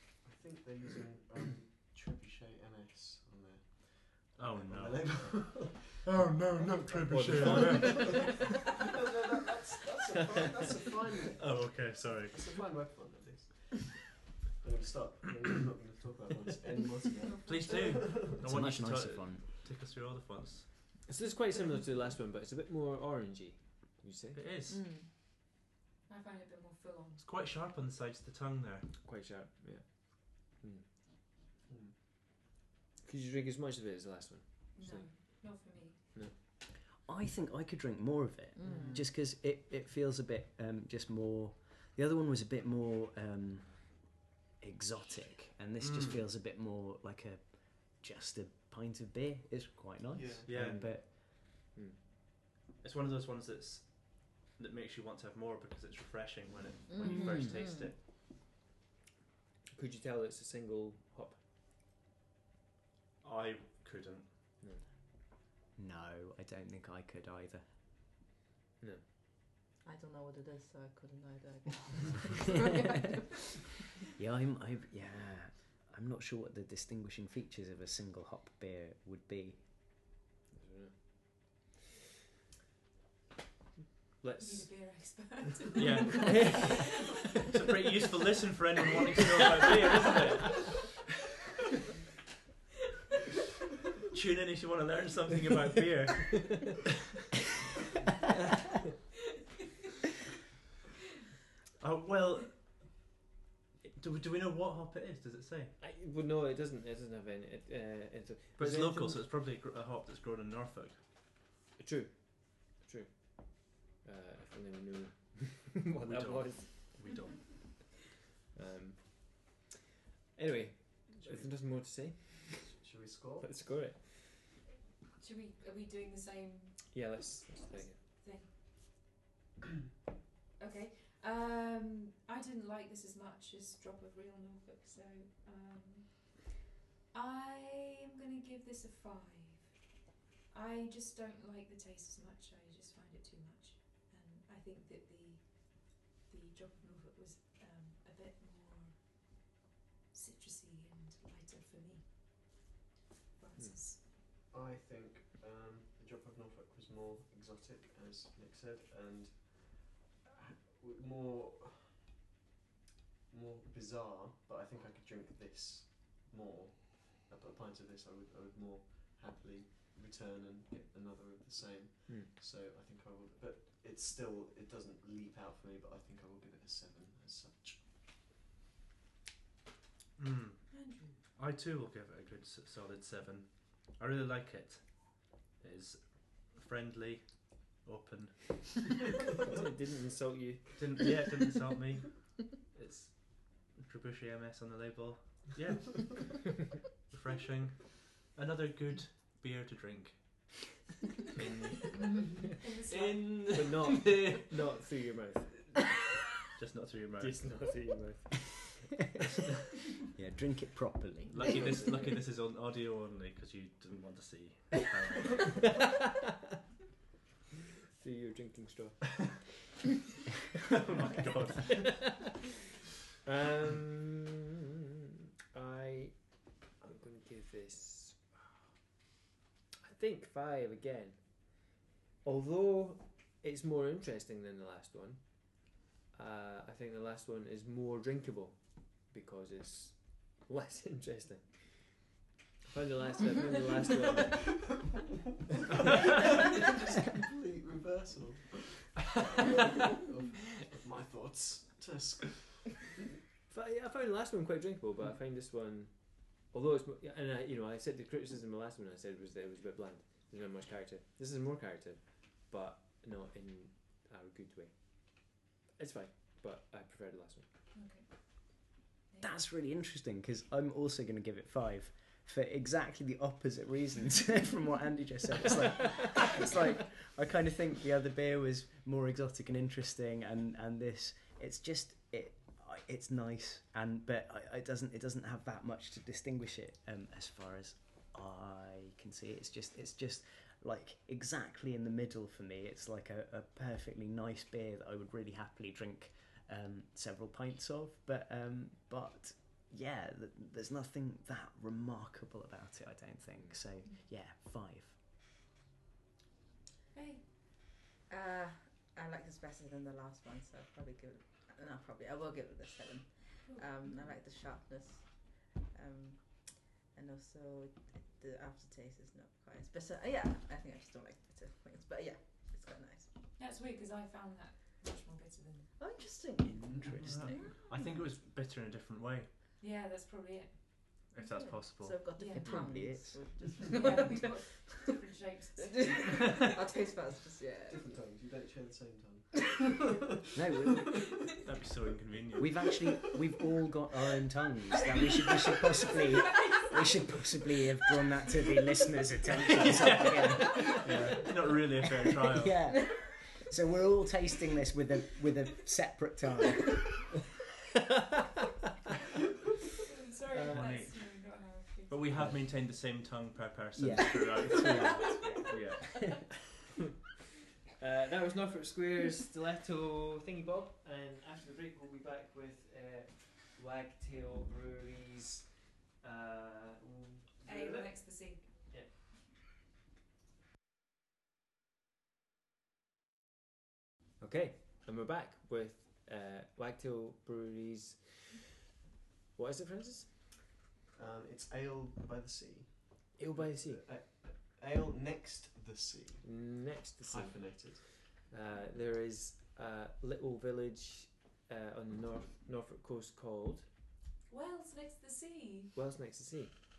I think they're using um, Trebuchet MS on their. Oh on no. their label. Oh no, not trebuchet. no, no, no, that's, that's, a fine, that's a fine name. oh, okay, sorry. That's a fine weapon at least. I'm going to stop. I'm not going to talk about this anymore today. Please do. I It's a want much you to nicer ta- one. take us through all the fonts. So this is quite similar to the last one, but it's a bit more orangey. You say It is. Mm. I find it a bit more full on. It's quite sharp on the sides of the tongue there. quite sharp. Yeah. Mm. Could you drink as much of it as the last one? No, Same. not for me. I think I could drink more of it. Mm. just because it, it feels a bit um, just more the other one was a bit more um, exotic and this just Mm. feels a bit more like a just a pint of beer it's quite nice Yeah. Yeah. Um, but It's one of those ones that's that makes you want to have more because it's refreshing when it when you first Mm. taste it. Could you tell it's a single hop? I couldn't. no I don't think I could either No. I don't know what it is, so I couldn't either. yeah I'm I yeah I'm not sure what the distinguishing features of a single hop beer would be I don't You're know. Let's. the beer expert. Yeah. it's a pretty useful lesson for anyone wanting to know about beer, isn't it? Tune in if you want to learn something about beer. Oh well, do we, do we know what hop it is? Does it say? I, well, no, it doesn't. It doesn't have any. It, uh, it's a- But Is it's there local, anything- so it's probably a, gr- a hop that's grown in Norfolk. true, true. Uh, if only we knew what We that don't. was. We don't. Um, anyway, Should if we, there's nothing more to say, should we score? let's score it. Should we? Are we doing the same Yeah, let's. let's take it. thing? okay. Um, I didn't like this as much as Drop of Real Norfolk, so um, I am going to give this a five. I just don't like the taste as much. I just find it too much, and I think that the the Drop of Norfolk was um, a bit more citrusy and lighter for me. Francis. I think um, the drop of Norfolk was more exotic, as Nick said, and ha- w- more more bizarre. But I think I could drink this more. A, a pint of this, I would I would more happily return and get another of the same. Hmm. So I think I will. But it's still it doesn't leap out for me. But I think I will give it a seven as such. Mm. Andrew. I too will give it a good s- solid seven. I really like it. It is friendly, open. it didn't insult you. Didn't yeah, it didn't insult me. It's Trebuchet MS on the label. Yeah, refreshing. Another good beer to drink. In the slide. In Mm. But not- the- Not through your mouth. just not through your mouth. Just not through your mouth. Yeah, drink it properly. Lucky this, lucky this is on audio only because you didn't want to see. how- through your drinking straw. oh my god! Um, I I'm gonna give this. I think five again. Although it's more interesting than the last one, uh, I think the last one is more drinkable because it's less interesting. I found the last. I found the last one. Just complete reversal of, of my thoughts. Tusk. But I- I found the last one quite drinkable, but I find this one, although it's mo- yeah, and I, you know I said the criticism of the last one I said was that it was a bit bland. There's not much character. This is more character, but not in a good way. It's fine, but I prefer the last one. That's really interesting because I'm also going to give it five for exactly the opposite reasons from what Andy just said. It's like, it's like I kind of think the other beer was more exotic and interesting, and and this it's just it I- it's nice and but I, it doesn't it doesn't have that much to distinguish it um, as far as I can see. It's just it's just like exactly in the middle for me. It's like a, a perfectly nice beer that I would really happily drink um, several pints of, but um, but yeah, th- there's nothing that remarkable about it. I don't think so. Yeah, five. Hey, Uh, I like this better than the last one, so I'll probably give it. No, probably I will give it a seven. Um, I like the sharpness, um, and also the aftertaste is not quite as bitter. Uh, yeah, I think I just don't like bitter things, but yeah, it's quite nice. that's weird because I found that much more bitter than. Oh, interesting. Interesting. I think it was bitter in a different way, Yeah, that's probably it. if that's Okay. possible. So I've got different It probably tongues is. with different- Yeah, we've got different shapes. Our taste buds just yeah. Different tongues. You don't share the same tongue. No, we, That'd be so inconvenient. we've actually we've all got our own tongues. That we should we should possibly we should possibly have drawn that to the listeners' attention. somewhere. It's not really a fair trial. yeah. So we're all tasting this with a with a separate Uh, tongue. Sorry, Uh, that's no, not how I feel. But we have maintained the same tongue per person Yeah. throughout. yeah. Uh, that was Norfolk Square's stiletto thingy bob, and after the break we'll be back with uh, Wagtail Breweries. Uh, A will next to C. Okay, and we're back with uh, Wagtail Brewery's. What is it, Francis? Um, it's ale by the sea. Ale by the sea. Uh, uh, ale next the sea. Next to sea. Hyphenated. Uh, there is a little village uh, on the north Norfolk coast called Wales next to the sea. Wells next to sea,